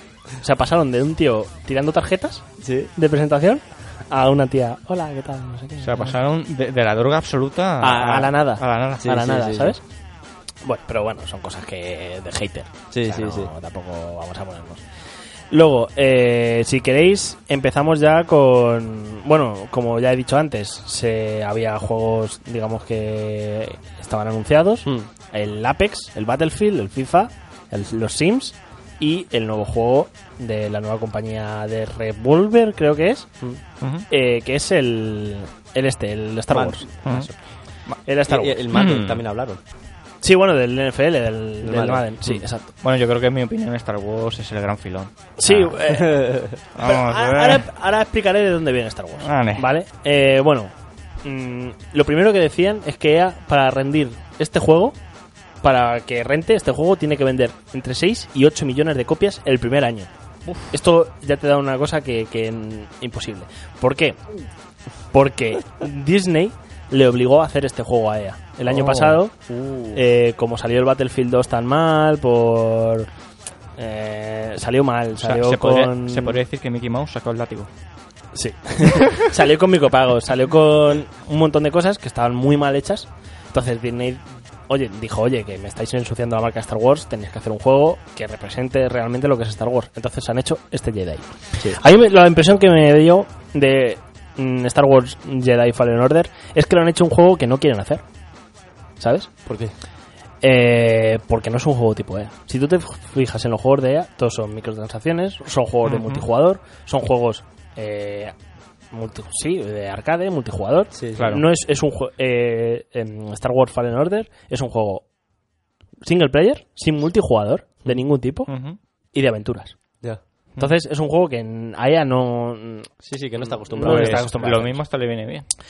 O sea, pasaron de un tío tirando tarjetas Sí. de presentación a una tía, hola, ¿qué tal? No sé qué. O sea, pasaron de, de la droga absoluta a, a la nada. A la nada. Sí, a la sí, nada, sí, sí. ¿sabes? Bueno, pero bueno, son cosas que de hater. Sí, O sea, sí, no, sí. Tampoco vamos a ponernos. Luego, eh, si queréis, empezamos ya con. Bueno, como ya he dicho antes, se, había juegos, digamos que estaban anunciados: Mm. el Apex, el Battlefield, el FIFA, el- los Sims y el nuevo juego de la nueva compañía de Revolver, creo que es, Ujú. eh, que es el, el este, el Star Man- Wars. Ujú. El Star Y- y Wars. el Madden Mm. también hablaron. Sí, bueno, del NFL, del, del Madden. Mm. Madden. Sí, exacto. Bueno, yo creo que en mi opinión Star Wars es el gran filón. Sí, Ah, eh, pero vamos a ver. a- ahora, ahora explicaré de dónde viene Star Wars. Vale. Eh, bueno, mm, lo primero que decían es que EA, para rendir este juego, para que rente este juego, tiene que vender entre 6 y 8 millones de copias el primer año. Esto ya te da una cosa que, que mm, imposible. ¿Por qué? Porque Disney le obligó a hacer este juego a EA. El año Oh. pasado Uh. eh, como salió el Battlefield 2 tan mal, por. eh, salió mal, O sea, salió se, con. podría, se podría decir que Mickey Mouse sacó el látigo. Sí. salió con micropagos, salió con un montón de cosas que estaban muy mal hechas. Entonces Disney, oye, dijo, oye, que me estáis ensuciando la marca Star Wars, tenéis que hacer un juego que represente realmente lo que es Star Wars. Entonces han hecho este Jedi. Sí. A mí me- la impresión que me dio de mm, Star Wars Jedi Fallen Order es que lo han hecho un juego que no quieren hacer. ¿Sabes? ¿Por qué? Eh, porque no es un juego tipo EA. Si tú te fijas en los juegos de EA, todos son microtransacciones, son juegos de Ujú. multijugador, son juegos eh, multi- sí, de arcade, multijugador. Sí, sí. Claro. No es, es un jue- eh, em, Star Wars Fallen Order es un juego single player, sin multijugador, de ningún tipo, Ujú. y de aventuras. Ya. Entonces es un juego que en- a EA no, Sí, sí, que no está No acostumbrado. le Pues, está acostumbrado. Lo mismo hasta le viene bien.